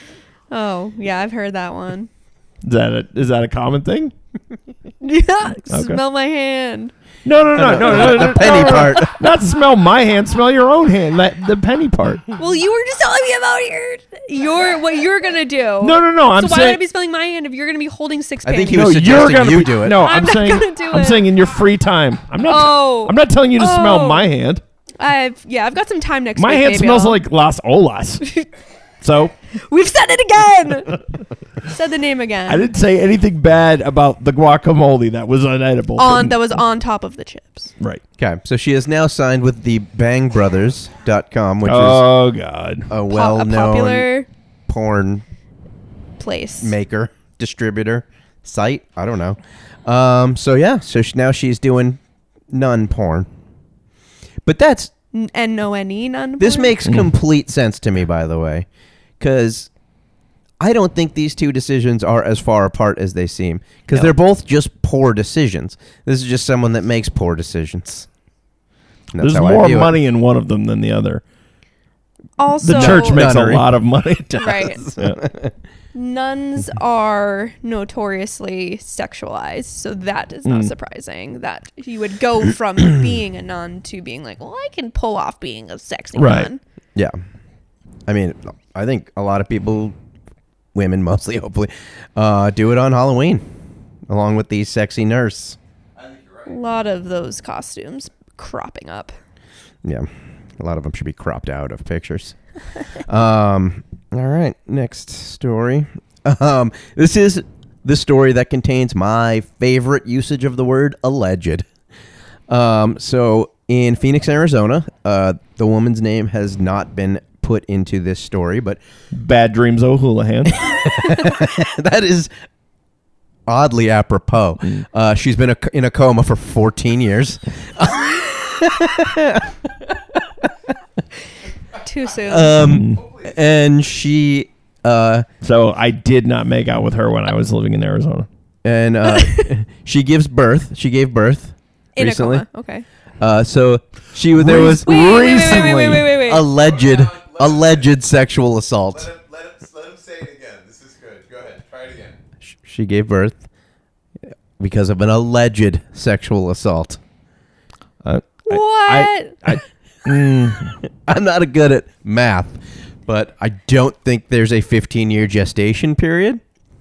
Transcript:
Oh yeah, I've heard that one. Is that a, is that a common thing? Yeah, Okay. smell my hand. No, no, no, no, no. no, the no, Uh, penny no, no. part. Not smell my hand, smell your own hand. That, the penny part. No, Well, you were just telling me about your your what you're gonna do. no, no. I'm so why would I saying be smelling my hand if you're gonna be holding six? I Pennies? think he no, was you're suggesting gonna you be- do it. No, I'm I'm, not saying gonna do I'm it. saying in your free time. I'm not. Oh. I'm not telling you to smell Oh. my hand. I've yeah, I've got some time next. My week, hand maybe smells I'll- like Las Olas. so We've said it again. said the name again. I didn't say anything bad about the guacamole that was unedible. on that was on top of the chips. right. Okay, so she is now signed with the bangbrothers.com, which is Oh God. a Po- well a known popular porn place. maker, distributor, site. I don't know. Um, so, yeah, so she, now she's doing nun porn. But that's, N- and no any none. this porn? makes complete sense to me, by the way, because I don't think these two decisions are as far apart as they seem, because they're both just poor decisions. This is just someone that makes poor decisions. And that's There's how I more view it. money in one of them than the other. also The church makes Nunnery. a lot of money. right. Yeah. Nuns are notoriously sexualized, so that is Hmm. not surprising that you would go from being a nun to being like, well, I can pull off being a sexy Right. nun. Yeah. I mean, I think a lot of people, women mostly, hopefully, uh, do it on Halloween along with the sexy nurse. I think you're A right. lot of those costumes cropping up. Yeah. A lot of them should be cropped out of pictures. um, all right, next story. Um, this is the story that contains my favorite usage of the word alleged. Um, so in Phoenix, Arizona, uh, the woman's name has not been put into this story, but Bad Dreams oh, O'Houlihan. that is oddly apropos. Uh, she's been a, in a coma for 14 years. Too soon. Uh, Um, and she uh, so I did not make out with her when I was living in Arizona. and uh, she gives birth. She gave birth in recently. a coma. Okay. Uh, so she was there was Wait, wait, wait, wait, wait, wait, wait, wait. alleged alleged sexual assault. Let him, let, him, let him say it again. This is good. Go ahead. Try it again. Sh- She gave birth because of an alleged sexual assault. Uh, I, what? I, I, I'm not a good at math, but I don't think there's a 15 year gestation period.